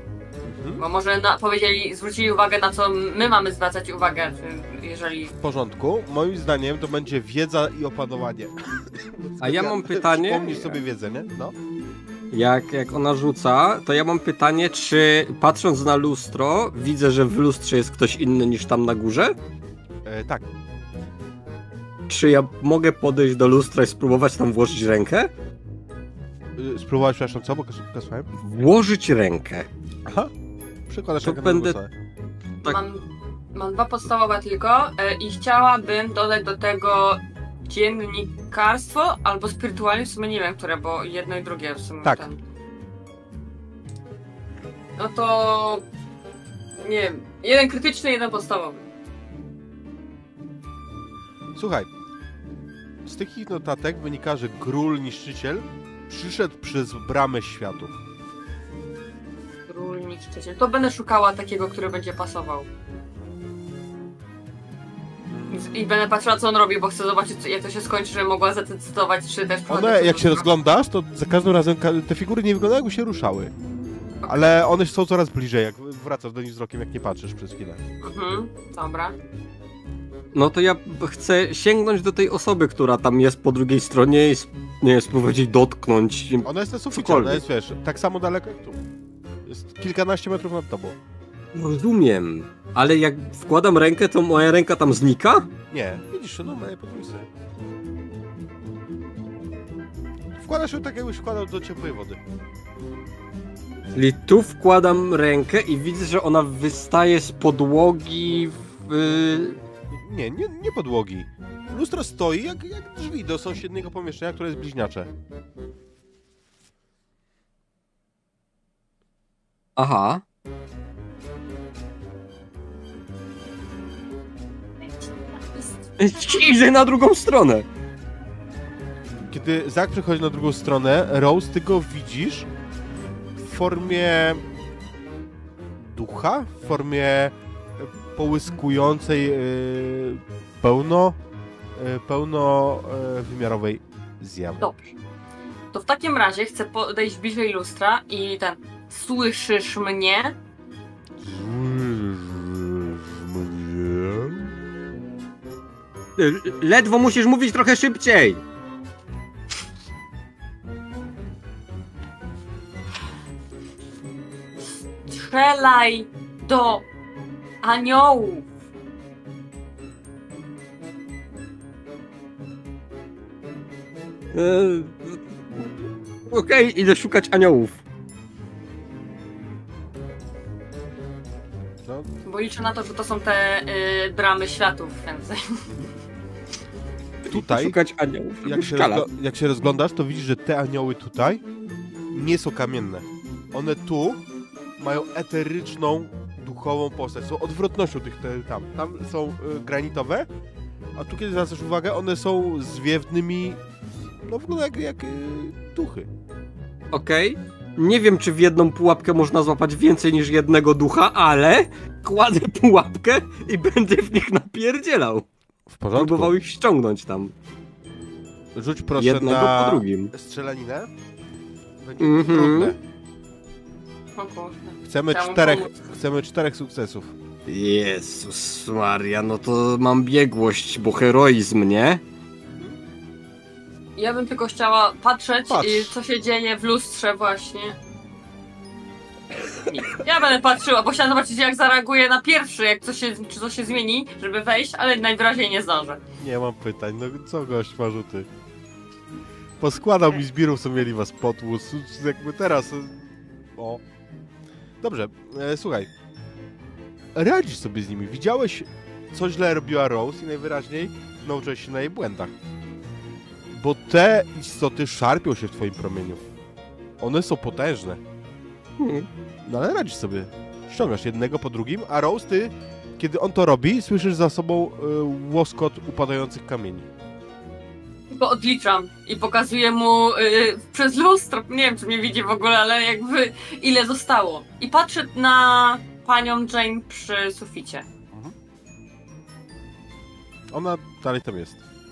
Mhm. Bo może na, powiedzieli, zwrócili uwagę na co my mamy zwracać uwagę, jeżeli... W porządku. Moim zdaniem to będzie wiedza i opanowanie. A ja mam pytanie. Przypomnisz sobie wiedzę, nie? No. Jak, jak ona rzuca, to ja mam pytanie, czy patrząc na lustro, widzę, że w lustrze jest ktoś inny niż tam na górze? E, tak. Czy ja mogę podejść do lustra i spróbować tam włożyć rękę? E, spróbowałeś, przepraszam, co? Bo kas- kasowałem. Włożyć rękę. Aha. Przekładasz To będę-. Tak. Mam, mam dwa podstawowe tylko e, i chciałabym dodać do tego dziennikarstwo albo spirytualnie, w sumie nie wiem, które, bo jedno i drugie w sumie Tak. ten. No to... Nie wiem, jeden krytyczny, jeden podstawowy. Słuchaj. Z tych ich notatek wynika, że Grul Niszczyciel przyszedł przez bramę światów. Król niszczyciel. To będę szukała takiego, który będzie pasował. I- będę patrzyła, co on robi, bo chcę zobaczyć, jak to się skończy, żeby mogła zadecydować, czy też... One, jak się rozglądasz, to za każdym razem te figury nie wyglądają, jakby się ruszały. Ale one są coraz bliżej, jak wracasz do nich wzrokiem, jak nie patrzysz przez chwilę. Mhm, dobra. No to ja chcę sięgnąć do tej osoby, która tam jest po drugiej stronie i nie jej dotknąć. Ona jest na suficie, ona jest, wiesz, tak samo daleko jak tu. Jest kilkanaście metrów nad tobą. Rozumiem, ale jak wkładam rękę, to moja ręka tam znika? Nie, widzisz, no moje podwójce. Wkładasz ją tak, jakbyś wkładał do ciepłej wody. Czyli tu wkładam rękę i widzę, że ona wystaje z podłogi w... Nie, nie, nie podłogi. Lustro stoi jak, jak drzwi do sąsiedniego pomieszczenia, które jest bliźniacze. Aha. Idę na drugą stronę. Kiedy Zak przechodzi na drugą stronę, Rose, ty go widzisz w formie ducha, w formie połyskującej e, pełno, e, pełnowymiarowej zjawy. Dobrze. To w takim razie chcę podejść bliżej lustra i ten. Słyszysz mnie? L- Ledwo musisz mówić trochę szybciej. Strzelaj do aniołów. E, Okej, idę szukać aniołów. No, Bo liczę na to, że to są te y, bramy światów, więc. tutaj, Szukać aniołów. jak się, jak się rozglądasz, to widzisz, że te anioły tutaj nie są kamienne. One tu mają eteryczną, duchową postać. Są odwrotnością tych te, tam. Tam są y, granitowe, a tu kiedy zwracasz uwagę, one są zwiewnymi, no wygląda jak, jak y, duchy. Okej. Nie wiem, czy w jedną pułapkę można złapać więcej niż jednego ducha, ale kładę pułapkę i będę w nich napierdzielał. W porządku. Próbował ich ściągnąć tam. Rzuć proszę jednego na po drugim. strzelaninę. Będzie Mhm. trudne. O kurde. Chcemy Chciałam czterech, chcemy czterech sukcesów. Jezus Maria, no to mam biegłość, bo heroizm, nie? Ja bym tylko chciała patrzeć, Patrz. y, co się dzieje w lustrze właśnie. Nic. Ja będę patrzyła, bo chciałam zobaczyć, jak zareaguje na pierwszy, jak coś się, czy coś się zmieni, żeby wejść, ale najwyraźniej nie zdążę. Nie mam pytań, no co gość ma rzuty? Poskładał mi zbirów, co mieli was potłuc. Jakby teraz. O. Dobrze, e, słuchaj. Radzisz sobie z nimi. Widziałeś, co źle robiła Rose i najwyraźniej nauczyłeś się na jej błędach. Bo te istoty szarpią się w twoim promieniu. One są potężne. Hmm. No ale radzisz sobie. Ściągasz jednego po drugim, a Rose, ty, kiedy on to robi, słyszysz za sobą y, łoskot upadających kamieni. Tylko odliczam i pokazuję mu y, przez lustro, nie wiem czy mnie widzi w ogóle, ale jakby ile zostało. I patrzę na panią Jane przy suficie. Ona dalej tam jest.